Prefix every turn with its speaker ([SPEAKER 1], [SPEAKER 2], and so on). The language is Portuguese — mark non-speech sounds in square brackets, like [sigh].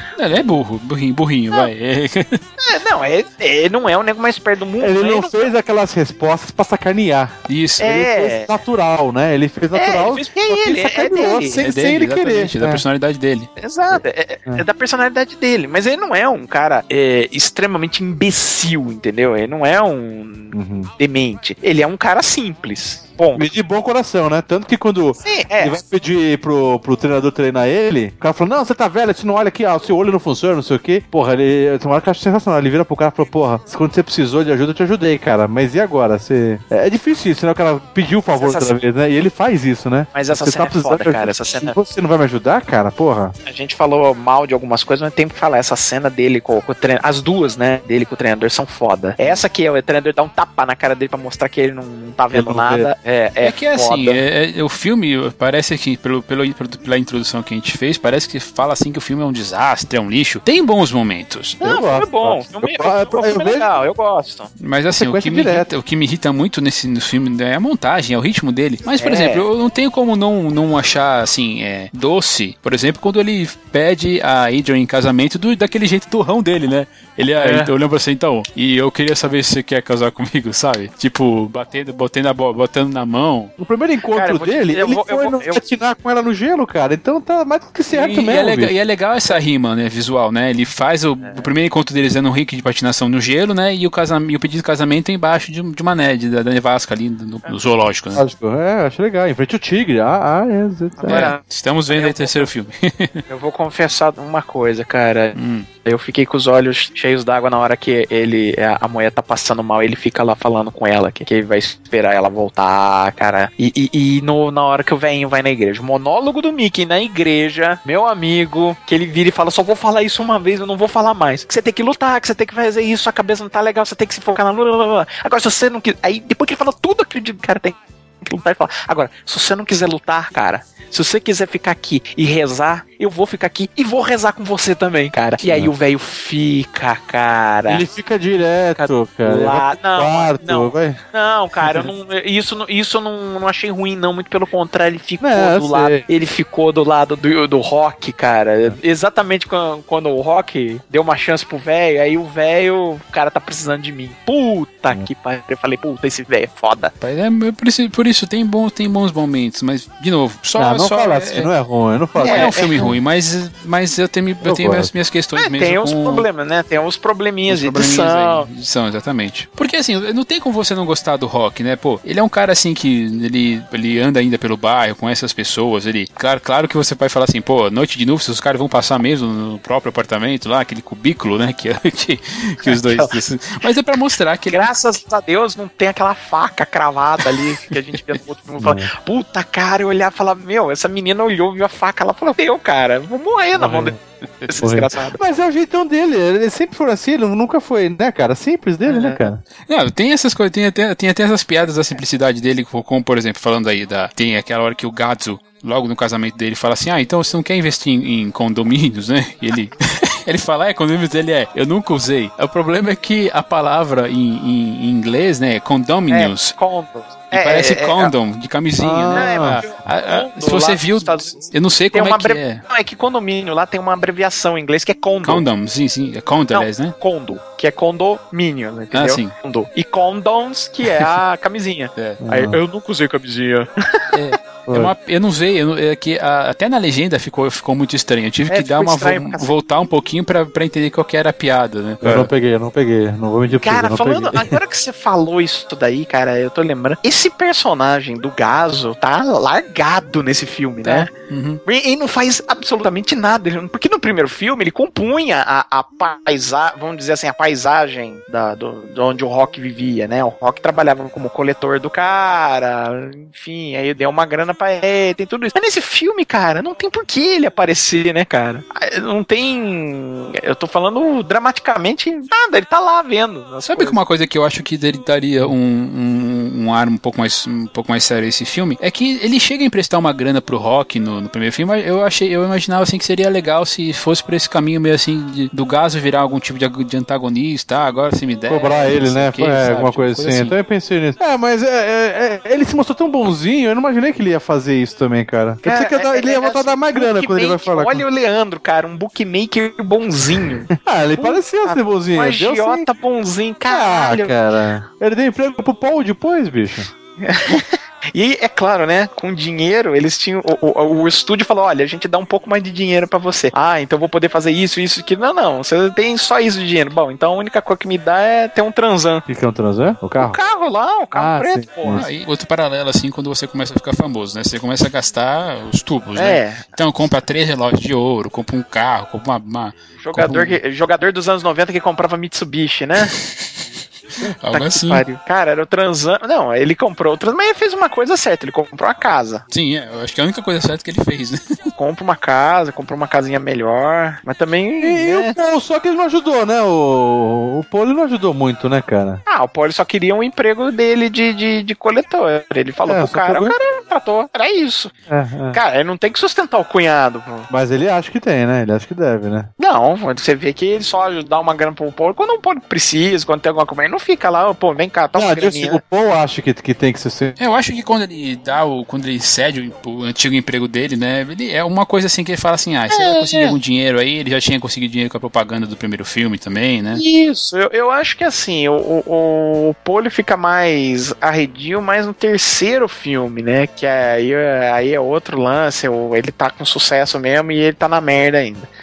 [SPEAKER 1] Ele é burro, burrinho, burrinho, não. vai. [laughs]
[SPEAKER 2] É, não, é, ele não é o nego mais perto do mundo.
[SPEAKER 3] Ele, não, não fez aquelas respostas pra sacanear.
[SPEAKER 1] Isso.
[SPEAKER 3] Ele fez natural, né? Ele fez natural.
[SPEAKER 2] É, ele fez ele, é dele.
[SPEAKER 1] Sem, é dele, sem ele querer. Da personalidade dele.
[SPEAKER 2] Exato, é, é, é, da personalidade dele. Mas ele não é um cara é, extremamente imbecil, entendeu? Ele não é um uhum. demente. Ele é um cara simples.
[SPEAKER 3] Ponto. de bom coração, né? Tanto que quando Sim, é. ele vai pedir pro, pro treinador treinar ele, o cara falou: Não, você tá velho, você não olha aqui, ah, o seu olho não funciona, não sei o quê. Porra, ele tem uma hora que eu acho sensacional. Ele vira pro cara e falou: Porra, quando você precisou de ajuda, eu te ajudei, cara. Mas e agora? Você... É, é difícil isso, né? O cara pediu o favor outra vez, né? E ele faz isso, né?
[SPEAKER 2] Mas essa você cena tá é foda, cara. Essa cena...
[SPEAKER 3] Você não vai me ajudar, cara? Porra.
[SPEAKER 2] A gente falou mal de algumas coisas, mas tem que falar. Essa cena dele com, com o treinador. As duas, né? Dele com o treinador são foda. Essa que é o treinador dá um tapa na cara dele pra mostrar que ele não, não tá vendo nada. É, é,
[SPEAKER 1] é que é assim, é, é, o filme parece que, pelo, pelo, pela introdução que a gente fez, parece que fala assim que o filme é um desastre, é um lixo. Tem bons momentos.
[SPEAKER 2] Não, o filme é bom. O filme, eu, eu, o filme é legal, eu gosto.
[SPEAKER 1] Mas assim, o que, me irrita, o que me irrita muito nesse no filme é a montagem, é o ritmo dele. Mas, por é. exemplo, eu não tenho como não, não achar, assim, é, doce, por exemplo, quando ele pede a Adrian em casamento do, daquele jeito turrão dele, né? Ele, é. eu lembro assim, então, e eu queria saber se você quer casar comigo, sabe? Tipo, batendo, botando, a, botando na mão.
[SPEAKER 3] No primeiro encontro cara, dele, ele vou, foi vou, eu... patinar com ela no gelo, cara. Então tá mais do que certo e, mesmo.
[SPEAKER 1] E é, legal, e é legal essa rima, né, visual, né? Ele faz o, é. o primeiro encontro deles é no rink de patinação no gelo, né? E o, casam, e o pedido de casamento é embaixo de, de uma neve, da, da nevasca ali, no, no zoológico, né?
[SPEAKER 3] É, acho legal. Em frente ao tigre. Ah, ah é, é.
[SPEAKER 1] Agora, estamos vendo aí o terceiro filme. [laughs]
[SPEAKER 2] eu vou confessar uma coisa, cara. Hum. Eu fiquei com os olhos cheios d'água na hora que ele, a mulher tá passando mal, ele fica lá falando com ela, que, que vai esperar ela voltar, cara. E, e, e no, na hora que o velhinho vai na igreja, o monólogo do Mickey na igreja, meu amigo, que ele vira e fala: só vou falar isso uma vez, eu não vou falar mais. Que você tem que lutar, que você tem que fazer isso, a cabeça não tá legal, você tem que se focar na luta. Agora, se você não quiser. Aí, depois que ele fala tudo de cara tem que lutar e falar. Agora, se você não quiser lutar, cara, se você quiser ficar aqui e rezar, eu vou ficar aqui e vou rezar com você também, cara. E aí o velho fica, cara.
[SPEAKER 3] Ele fica direto, cara.
[SPEAKER 2] Lá. Não, quarto, não, vai. não, cara, não, isso, isso eu não, não achei ruim, não. Muito pelo contrário, ele ficou é, do lado. Ele ficou do lado do, do rock, cara. Exatamente quando, quando o rock deu uma chance pro velho, aí o velho, o cara tá precisando de mim. Puta é. que pariu. Eu falei, puta, esse velho é foda.
[SPEAKER 1] É, por, isso, por isso tem, bom, tem bons momentos, mas, de novo, só.
[SPEAKER 3] Não, não
[SPEAKER 1] só,
[SPEAKER 3] fala assim, não é ruim, não fala.
[SPEAKER 1] É, é um filme ruim, mas, mas eu tenho, eu, tenho minhas, minhas questões é, mesmo.
[SPEAKER 2] Tem uns problemas, né? Tem uns probleminhas uns de edição.
[SPEAKER 1] Aí, edição, exatamente. Porque assim, não tem como você não gostar do rock, né? Pô, ele é um cara assim que ele, ele anda ainda pelo bairro com essas pessoas. Ele, claro, claro que você vai falar assim, pô, noite de núpcias, os caras vão passar mesmo no próprio apartamento lá, aquele cubículo, né? [laughs] Que, que, que os dois. mas é pra mostrar que.
[SPEAKER 2] Graças a Deus não tem aquela faca cravada ali que a gente vê no outro filme. Fala, Puta cara, eu olhar e falar, meu, essa menina olhou, viu a faca lá e falou, eu, cara, vou morrer na mão dele.
[SPEAKER 3] Desgraçado. Mas é o jeitão dele, ele sempre foi assim, ele nunca foi, né, cara? Simples dele, né, é. né, cara?
[SPEAKER 1] Não, tem essas coisas, tem até, tem até essas piadas da simplicidade dele, como, por exemplo, falando aí da. Tem aquela hora que o Gatsu logo no casamento dele, fala assim: Ah, então você não quer investir em, em condomínios, né? E ele. [laughs] ele fala, é, condomínios dele é, eu nunca usei. O problema é que a palavra em, em, em inglês, né, condominiums. É, condos. É, parece é, é, condom, de camisinha, ah, né? É, ah, se você viu, eu não sei como é que é.
[SPEAKER 2] Não, é que condomínio lá tem uma abreviação em inglês que é condo.
[SPEAKER 1] Condom, sim, sim, é condo, aliás, né?
[SPEAKER 2] Condo, que é condomínio, né, entendeu? Ah, sim. Condo. E condoms, que é a [laughs] camisinha. É. Aí, eu nunca usei camisinha.
[SPEAKER 1] É. [laughs] É uma, eu não sei, eu, é que a, até na legenda ficou, ficou muito estranho. Eu tive é, que dar uma voltar um pouquinho pra, pra entender qual que era a piada, né?
[SPEAKER 3] Eu é. não peguei, eu não peguei. Não vou mentir
[SPEAKER 2] Cara,
[SPEAKER 3] não
[SPEAKER 2] falando,
[SPEAKER 3] peguei.
[SPEAKER 2] agora que você falou isso daí, cara, eu tô lembrando. Esse personagem do Gaso tá largado nesse filme, né? É. Uhum. E, e, não faz absolutamente nada. Porque no primeiro filme ele compunha a, a paisagem, vamos dizer assim, a paisagem da, do, de onde o Rock vivia, né? O Rock trabalhava como coletor do cara, enfim, aí deu uma grana pra ele, tem tudo isso. Mas nesse filme, cara, não tem por que ele aparecer, né, cara? Não tem. Eu tô falando dramaticamente nada, ele tá lá vendo.
[SPEAKER 1] Sabe coisas. que uma coisa que eu acho que ele daria um, um, um, ar um pouco, mais, um pouco mais sério esse filme é que ele chega a emprestar uma grana pro Rock no, no primeiro filme, eu achei, eu imaginava assim que seria legal se fosse por esse caminho meio assim de, do Gaso virar algum tipo de, de antagonista, ah, agora se me der.
[SPEAKER 3] Cobrar ele, né? Que, é, alguma coisa, tipo, coisa assim. assim. Então eu pensei nisso. É, mas é, é, é, ele se mostrou tão bonzinho, eu não imaginei que ele ia fazer isso também, cara. Eu pensei que é, ele ia voltar a dar mais grana quando ele vai falar.
[SPEAKER 2] Olha com... o Leandro, cara, um bookmaker bonzinho. [laughs]
[SPEAKER 3] ah, ele parecia ser bonzinho. Um
[SPEAKER 2] agiota bonzinho, caralho.
[SPEAKER 3] Ah, cara. Ele deu emprego pro Paul depois, bicho. [laughs]
[SPEAKER 2] E é claro, né? Com dinheiro, eles tinham. O, o, o estúdio falou: olha, a gente dá um pouco mais de dinheiro para você. Ah, então vou poder fazer isso, isso, aquilo. Não, não. Você tem só isso de dinheiro. Bom, então a única coisa que me dá é ter um transan.
[SPEAKER 3] O que é um transan? O carro?
[SPEAKER 2] O carro lá, o carro ah, preto,
[SPEAKER 1] pô. Aí, outro paralelo, assim, quando você começa a ficar famoso, né? Você começa a gastar os tubos, né? é. né? Então compra três relógios de ouro, compra um carro, compra uma. uma
[SPEAKER 2] jogador, compra um... que, jogador dos anos 90 que comprava Mitsubishi, né? [laughs]
[SPEAKER 1] Algo tá assim.
[SPEAKER 2] Cara, era o transando. Não, ele comprou o trans, mas ele fez uma coisa certa, ele comprou uma casa.
[SPEAKER 1] Sim, é, eu acho que é a única coisa certa que ele fez, né? [laughs]
[SPEAKER 2] Compra uma casa, comprou uma casinha melhor, mas também.
[SPEAKER 3] E, né? o só que ele não ajudou, né? O, o Poli não ajudou muito, né, cara?
[SPEAKER 2] Ah, o Poli só queria um emprego dele de, de, de coletor. Ele falou é, pro cara, o cara tratou, era isso. É, é. Cara, ele não tem que sustentar o cunhado. Pô.
[SPEAKER 3] Mas ele acha que tem, né? Ele acha que deve, né?
[SPEAKER 2] Não, você vê que ele só dá uma grana pro Poli quando o Poli precisa, quando tem alguma coisa. Ele não fica lá, pô, vem cá, toma
[SPEAKER 3] não, assim, O Paul acha que, que tem que ser.
[SPEAKER 1] É, eu acho que quando ele dá o. Quando ele cede o, o, antigo emprego dele, né? Ele é uma coisa assim que ele fala assim: ah, você é, vai conseguir é. algum dinheiro aí, ele já tinha conseguido dinheiro com a propaganda do primeiro filme também, né?
[SPEAKER 2] Isso, eu, eu acho que assim, o, o, o Paul fica mais arredio mais no terceiro filme, né? Que aí, aí é outro lance, ele tá com sucesso mesmo e ele tá na merda ainda.